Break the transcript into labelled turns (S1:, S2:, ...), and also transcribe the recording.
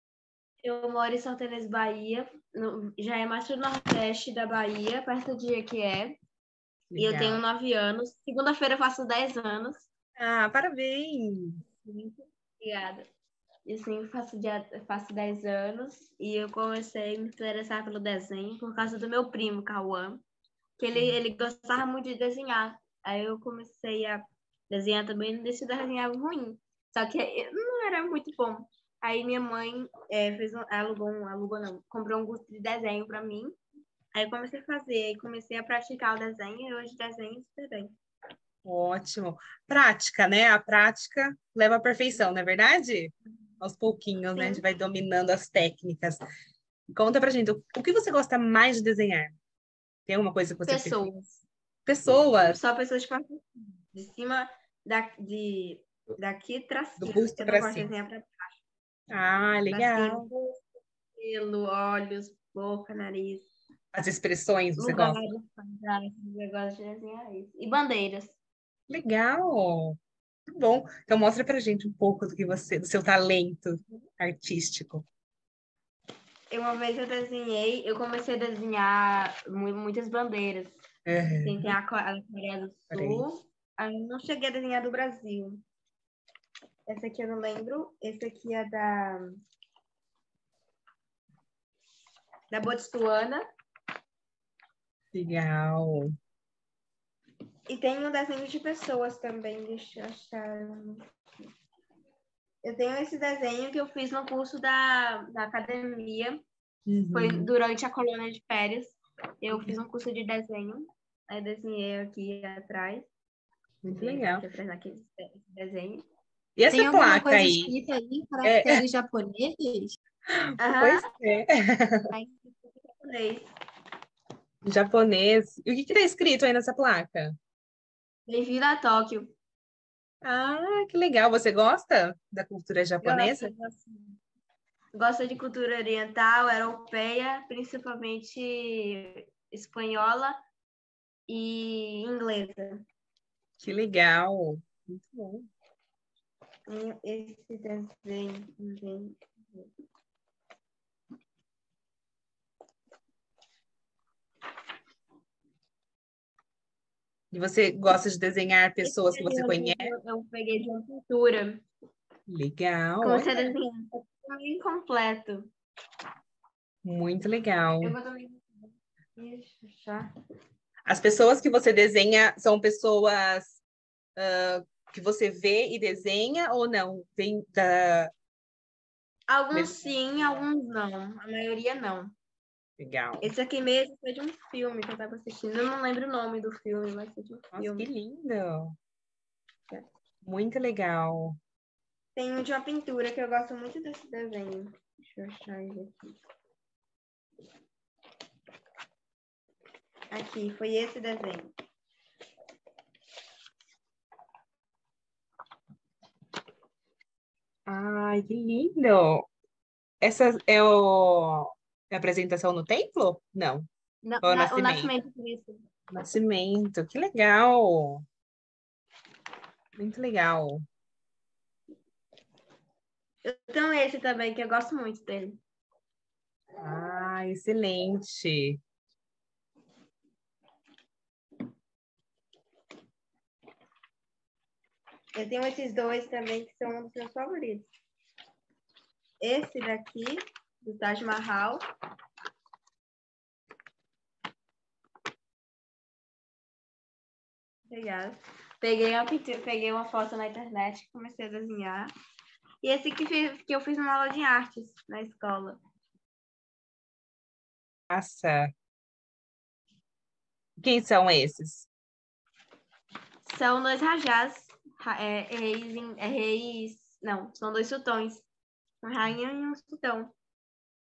S1: Eu moro em São Teresa, Bahia. No- já é mais pro nordeste da Bahia, perto de Jequié. E eu tenho nove anos. Segunda-feira eu faço dez anos.
S2: Ah, parabéns.
S1: Muito obrigada. E assim, eu faço, dia, faço 10 anos e eu comecei a me interessar pelo desenho por causa do meu primo, Cauã, que ele, ele gostava muito de desenhar. Aí eu comecei a desenhar também, não deixei de desenhar ruim. Só que eu não era muito bom. Aí minha mãe eh, fez um, alugou, um, alugou não, comprou um curso de desenho para mim. Aí comecei a fazer, aí comecei a praticar o desenho e hoje desenho super bem.
S2: Ótimo. Prática, né? A prática leva à perfeição, não é verdade? Aos pouquinhos, né? A gente vai dominando as técnicas. Conta pra gente, o que você gosta mais de desenhar? Tem alguma coisa que você prefere?
S1: Pessoas.
S2: Pessoas.
S1: Só pessoas de cima da, de, daqui pra cima.
S2: Do busto pra cima.
S1: pra.
S2: Ah, legal.
S1: pelo, olhos, boca, nariz.
S2: As expressões você
S1: lugares,
S2: gosta?
S1: quadrados, Eu gosto de desenhar isso. E bandeiras.
S2: Legal. Muito bom. Então mostra pra gente um pouco do que você, do seu talento artístico.
S1: Uma vez eu desenhei, eu comecei a desenhar mu- muitas bandeiras.
S2: Uhum.
S1: Tentei a Co- a Coreia do. Sul. Aí eu não cheguei a desenhar do Brasil. Essa aqui eu não lembro. Esse aqui é da. Da Botsuana.
S2: Legal.
S1: E tem um desenho de pessoas também, deixa eu achar. Eu tenho esse desenho que eu fiz no curso da, da academia. Foi
S2: Uhum.
S1: durante a colônia de férias. Eu fiz um curso de desenho. Aí desenhei aqui atrás.
S2: Muito legal.
S1: Aqui atrás daquele desenho.
S2: E essa
S3: Tem alguma
S2: placa
S3: coisa
S2: aí?
S3: escrita aí,
S2: É.
S3: caracteres japoneses?
S2: Pois
S1: Aham,
S2: é.
S1: em japonês.
S2: E o que que tá escrito aí nessa placa?
S1: Bem-vindo a Tóquio.
S2: Ah, que legal. Você gosta da cultura japonesa?
S1: Gosto, gosto. Gosto de cultura oriental, europeia, principalmente espanhola e inglesa.
S2: Que legal. Muito bom.
S1: Tenho esse desenho.
S2: E você gosta de desenhar pessoas que você conhece?
S1: Eu, peguei de uma pintura.
S2: Legal.
S1: Comecei a desenhar. Tá bem completo.
S2: Muito legal.
S1: Eu vou também.
S2: As pessoas que você desenha são pessoas ah, que você vê e desenha ou não? Vem da.
S1: Alguns
S2: Mesmo.
S1: sim, alguns não. A maioria não.
S2: Legal.
S1: Esse aqui mesmo foi de um filme que eu tava assistindo. Eu não lembro o nome do filme, mas foi de um
S2: Nossa, que
S1: filme.
S2: lindo. Muito legal.
S1: Tem um de uma pintura que eu gosto muito desse desenho. Deixa eu achar ele aqui. Aqui, foi esse desenho.
S2: Ai, que lindo. Essa é o... é a apresentação no templo? Não.
S1: Na-
S2: O
S1: na- o
S2: Nascimento.
S1: Nascimento de Cristo.
S2: Nascimento. Que legal. Muito legal.
S1: Eu tenho esse também, que eu gosto muito dele.
S2: Ah, excelente.
S1: Eu tenho esses dois também, que são um dos meus favoritos. Esse daqui, do Taj Mahal. Obrigada. Peguei uma pintura, peguei uma foto na internet, comecei a desenhar. e esse que, fiz, que eu fiz uma aula de artes na escola.
S2: Nossa. Quem são esses?
S1: São dois rajás, ra- é, é reis, em- é reis, não, são dois sultões, uma rainha e um sultão.